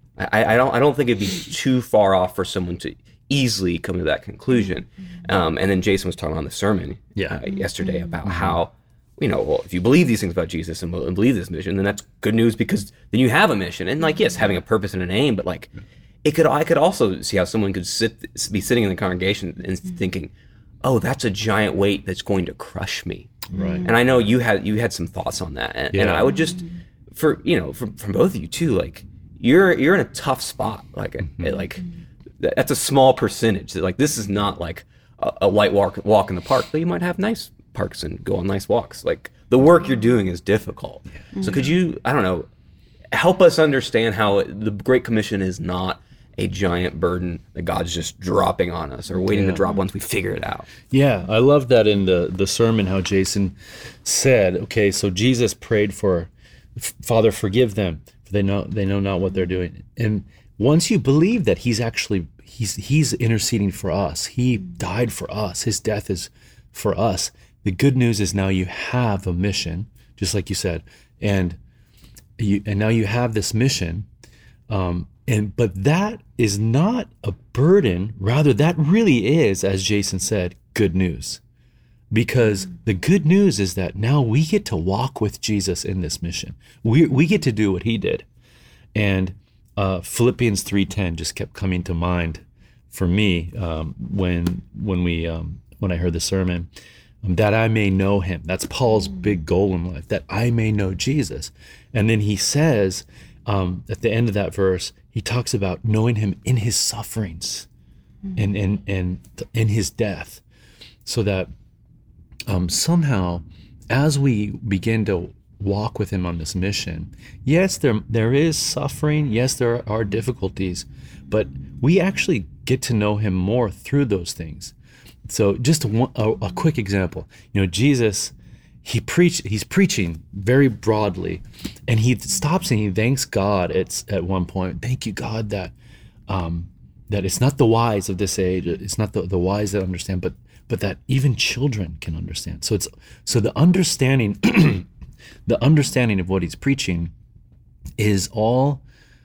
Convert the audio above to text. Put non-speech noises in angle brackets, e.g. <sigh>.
I, I don't I don't think it'd be too far off for someone to easily come to that conclusion. Um, and then Jason was talking on the sermon Yeah. uh, yesterday about how you know well if you believe these things about Jesus and, believe this mission then that's good news because then you have a mission. And like yes having a purpose and an aim but like it could I could also see how someone could sit be sitting in the congregation and thinking oh that's a giant weight that's going to crush me. Right. and I know you had you had some thoughts on that, and, and I would just for you know from from both of you too, like you're you're in a tough spot, like Mm-hmm. like that- that's a small percentage. Like this is not like a, a white walk walk in the park, but you might have nice parks and go on nice walks. Like the work you're doing is difficult. So could you I don't know help us understand how the Great Commission is not a giant burden that God's just dropping on us or waiting to drop once we figure it out. Yeah, I love that in the the sermon how Jason said, okay, so Jesus prayed for Father forgive them for they know they know not what they're doing. And once you believe that he's actually he's he's interceding for us. He died for us. His death is for us. The good news is now you have a mission, just like you said. And you and now you have this mission um, and but that is not a burden rather that really is as jason said good news because the good news is that now we get to walk with Jesus in this mission. We we get to do what he did. And uh, Philippians 3:10 just kept coming to mind for me um, when when we um, when I heard the sermon um, that I may know him. That's Paul's big goal in life, that I may know Jesus. And then he says um, at the end of that verse, he talks about knowing him in his sufferings and, and, and in his death, so that um, somehow as we begin to walk with him on this mission, yes, there, there is suffering, yes, there are difficulties, but we actually get to know him more through those things. So just a, a, a quick example, you know, Jesus, he preached, he's preaching very broadly and he stops and he thanks God. It's at one point, thank you God that, um, that it's not the wise of this age. It's not the, the wise that understand, but, but that even children can understand. So it's, so the understanding, <clears throat> the understanding of what he's preaching is all